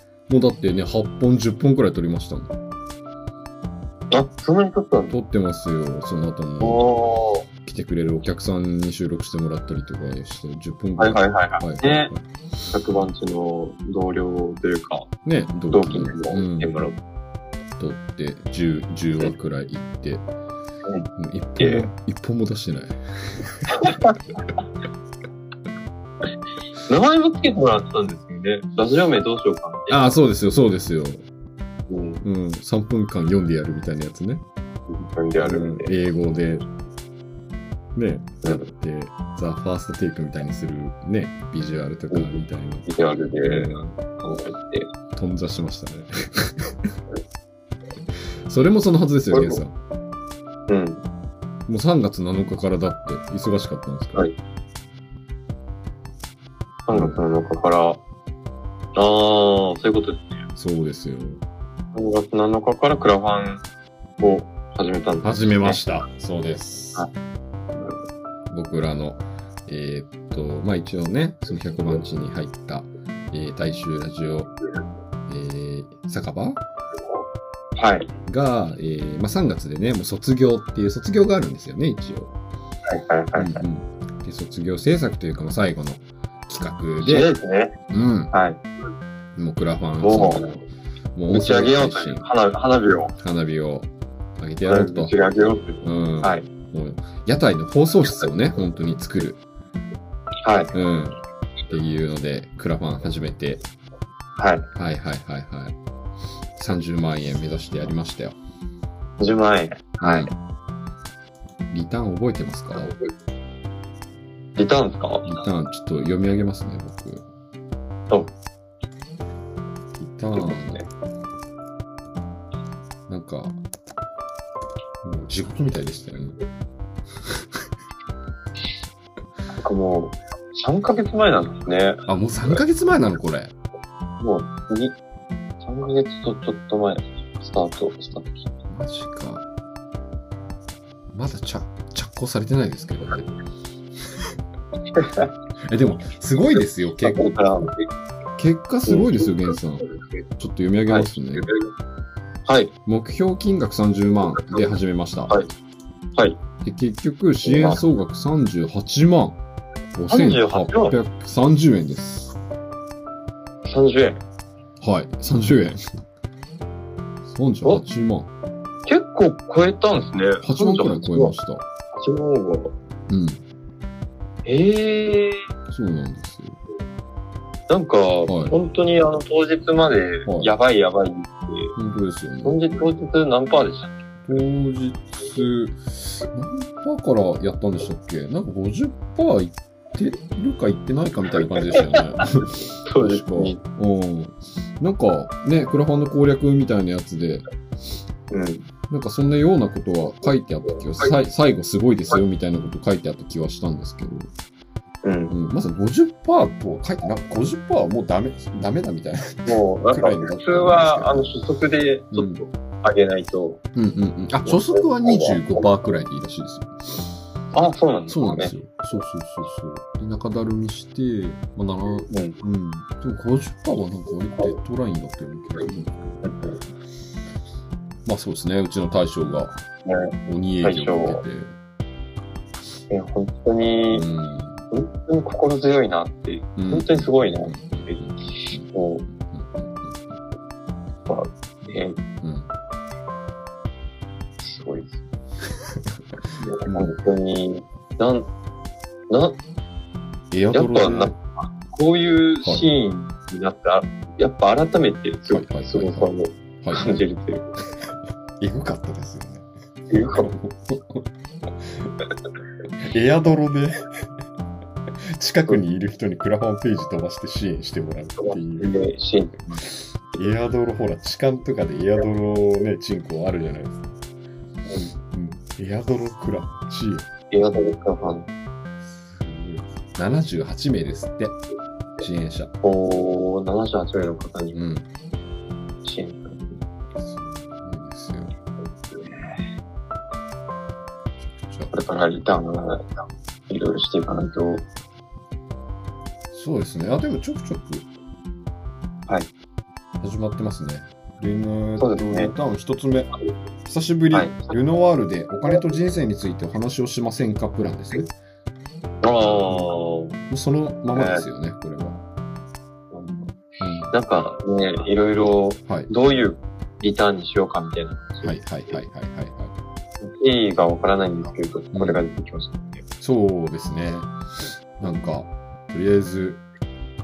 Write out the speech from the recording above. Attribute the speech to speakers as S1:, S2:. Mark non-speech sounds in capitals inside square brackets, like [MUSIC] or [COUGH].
S1: もうだってね、8本、10本くらい撮りましたもん。
S2: あ、そんなに撮ったんだ。
S1: 撮ってますよ。その後も
S2: おー。
S1: 来てくれるお客さんに収録してもらったりとかして、10本く
S2: は
S1: ら
S2: い
S1: い。
S2: はいはいはい。
S1: はいはいは
S2: ね
S1: い、
S2: 100番地の同僚というか、
S1: ね、
S2: 同
S1: 同期
S2: 期に
S1: の、
S2: も来てもらう。
S1: 撮って10、10話くらい行って、うん一
S2: え
S1: 本も一本も出してない。
S2: 名前もつけてもらったんですけどね、ラジオ名どうしようかなって。
S1: ああ、そうですよ、そうですよ。
S2: うん、
S1: うん、3分間読んでやるみたいなやつね。
S2: なんであるんで。
S1: 英語で、ね、やって、ザ・ファーストテイクみたいにするね、ビジュアルとかみたいな、
S2: ビジュアルで、考えて。
S1: 頓挫しましたね。 [LAUGHS] それもそのはずですよ、ゲンさん。も
S2: うん。
S1: う3月7日からだって、忙しかったんですから。
S2: はい3月7日から、ああ、そういうことです。
S1: そうですよ。
S2: 3月7日からクラファンを始めたんです、
S1: 始めました。そうです
S2: は。
S1: 僕らの、えーっと、まあ一応ね、その100番地に入った、えー大衆ラジオ、えー酒場
S2: た。はい。
S1: が、えーまあ、3月でね、もう卒業っていう、卒業があるんですよね、一応。
S2: はいはいはい。はい
S1: うんうんで卒業制作というか、まあ、最後の企画
S2: そう
S1: で、
S2: ですね。
S1: うん、
S2: はい。
S1: もうクラファン
S2: も
S1: そのもう
S2: 打
S1: 音
S2: ち上
S1: 声
S2: げよ
S1: 配
S2: うという
S1: 信、
S2: 花花火を。
S1: 花火を上げてやろ
S2: 打
S1: うと
S2: ち。上げようという。
S1: うん
S2: はい。
S1: もう屋台の放送室をね、本当に作る。
S2: はい。
S1: うん。っていうので、クラファン始めて、
S2: はい。
S1: はいはいはいはい。30万円目指してやりましたよ。
S2: 10万円。
S1: はい。リターン覚えてますか
S2: リターンですか
S1: リターン、ちょっと読み上げますね、僕。リ
S2: お
S1: ターン、なんか、もう地獄みたいでしたよね。
S2: なんかもう、3ヶ月前なんですね。
S1: あ、もう3ヶ月前なの、これ。
S2: もう、に、3ヶ月とちょっと前、スタートした時。
S1: マジか。まだ着着工されてないですけど
S2: [LAUGHS]
S1: ね。え、でも、すごいですよ。結
S2: こから、
S1: 結果すごいですよ、ゲンさん。ちょっと読み上げますね。
S2: はい。
S1: 目標金額30万で始めました。
S2: はいはい。
S1: で、結局、支援総額38万5830円です。
S2: 30円。
S1: はい、30円。38万。
S2: 結構超えたんですね。
S1: 8万くらい超えま
S2: し
S1: した。
S2: た。8万は。
S1: うん。
S2: ええ
S1: そうなんですよ。
S2: なんか、
S1: はい
S2: 本当にあの、当日まで
S1: は、い
S2: やばいやばいって、
S1: 本当ですよね。
S2: 当日、当日何パーでした
S1: 当日、何パーからやったんでしたっけなんか50%パーいってるかいってないかみたいな感じでしたよね。 [LAUGHS]
S2: 当日に。
S1: うん。なんかね、クラファンの攻略みたいなやつで、
S2: うん。
S1: なんかそんなようなことは書いてあった気が、さい最後すごいですよみたいなこと書いてあった気はしたんですけど、
S2: うん。
S1: うん、まず50%とは書いてなく、50%はもうダメ、ダメだみたいな。
S2: もう、なんか、普通は、あの、初速で、ちょっと、上げないと。
S1: うんうんうん。あ、初速は25%くらいでいいらしいですよ。
S2: あ、そうなんです
S1: そう
S2: ね。
S1: なんですよ。そうそうそうそう。で、中だるみして、まあ、なら、うん。で
S2: うん。
S1: も50%はなんか割とデッドラインだったような気がするんだけど。まあそうですね、うちの大将が
S2: ね
S1: 鬼営業をかけて。
S2: いや本当に、
S1: うん。
S2: 本当に心強いなって、
S1: うん
S2: 本当にすごいな
S1: うんうん
S2: もう、え
S1: うんうんうん [LAUGHS]
S2: すごいです。
S1: うん
S2: 本当に、なん、な、
S1: エア
S2: や
S1: ド
S2: っ
S1: ロ
S2: ぱ
S1: で。
S2: な、こういうシーンになって、あやっぱ改めてすご
S1: はい
S2: く
S1: はい
S2: すごさを
S1: は
S2: 感じるというか
S1: い。エグかったですよね。
S2: っていうか、
S1: エアドロで近くにいる人にクラファンページ飛ばして支援してもらうっていう。
S2: シーン。
S1: エアドロ、ほら、痴漢とかでエアドロね、チンコあるじゃないですか。うん、エアドロクラ支援。
S2: 映画と映画ファン。
S1: 78名ですって、支援者。
S2: こう、78名の方に
S1: うん。
S2: 支援されて
S1: すごいですよ。じゃ
S2: これからリターンがいろいろしていかないと、
S1: あそうですね。あ、でもちょくちょく。
S2: はい。
S1: 始まってますね。ルノ
S2: そ
S1: ー
S2: うです
S1: と
S2: ね
S1: リターン一つ目。久しぶり、
S2: はい
S1: ルノワールでお金と人生についてお話をしませんかプランですね。
S2: ああ、
S1: そのままですよね、これは。
S2: なんかね、いろいろ
S1: うん、はい。
S2: どういうリターンにしようかみたいな話。
S1: はいはいはいはいはいはい。
S2: 経緯がわからないんですけど、これが出てきましたね。
S1: そうですね。なんか、とりあえず、